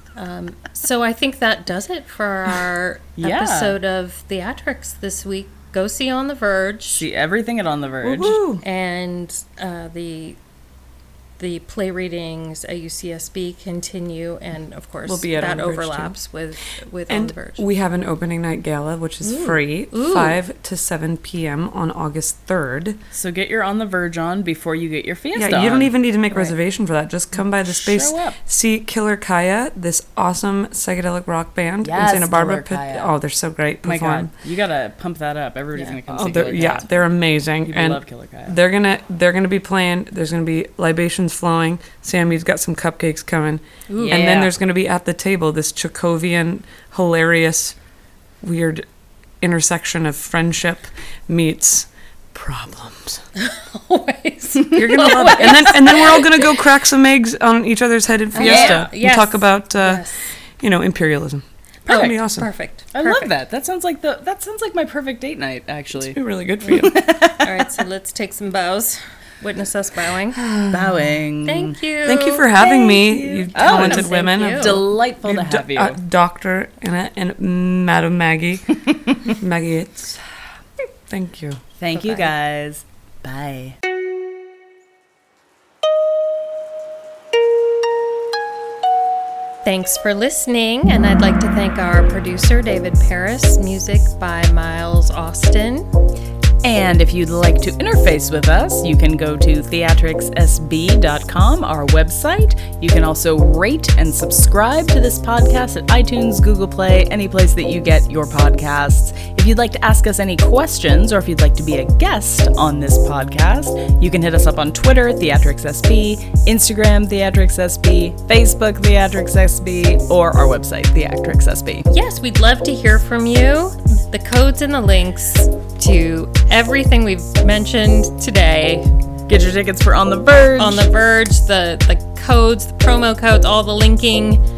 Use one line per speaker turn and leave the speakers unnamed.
Um, so I think that does it for our
Yeah.
episode of Theatrics this week. Go see On the Verge
See everything at On the Verge.
Woohoo!
and uh, the the play readings at UCSB continue, and of course
We'll be at On
that
the too.
overlaps with with On
And
the Verge.
we have an opening night gala, which is
Ooh.
free,
Ooh.
5 to 7 p.m. on August 3rd.
So get your On the Verge on before you get your Fiesta.
Yeah, you don't even need to make
Right.
reservation for that. Just come by the space,
Show up.
see Killer Kaya, this awesome psychedelic rock band
Yes,
in Santa Barbara.
Killer Kaya.
Oh, they're so great.
Oh my
Perform.
God, you gotta pump that up. Everybody's
Yeah.
gonna come
Oh,
see
they're,
Killer
yeah,
Kaya.
they're amazing.
People
and
love Killer Kaya.
they're gonna they're gonna be playing. There's gonna be libations flowing. Sammy's got some cupcakes coming,
Ooh.
and then there's gonna be at the table this Chekhovian hilarious, weird intersection of friendship meets problems.
Always.
You're gonna love it. And then and then we're all gonna go crack some eggs on each other's head in Fiesta and
yes.
talk about uh,
Yes.
you know imperialism. That'd be awesome.
Perfect.
I
Perfect.
love that. That sounds like the that sounds like my perfect date night. Actually,
It'd be really good for you.
All right, so let's take some bows. Witness us bowing.
bowing.
Thank you.
Thank you for having me,
you.
you
Oh,
talented
thank
women.
you.
Delightful to have you.
uh, Doctor and, and Madam Maggie. Maggie, it's. Thank you.
Thank you
Bye-bye.
guys. Bye.
Thanks for listening, and I'd like to thank our producer, David Paris, music by Miles Austin.
And if you'd like to interface with us, you can go to theatrixsb.com, our website. You can also rate and subscribe to this podcast at iTunes, Google Play, any place that you get your podcasts. If you'd like to ask us any questions or if you'd like to be a guest on this podcast, you can hit us up on Twitter, TheatrixSB, Instagram, TheatrixSB, Facebook, TheatrixSB, or our website, TheatrixSB.
Yes, we'd love to hear from you. The codes and the links to everything we've mentioned today
Get your tickets for On the Verge.
on the verge, the the codes, the promo codes, all the linking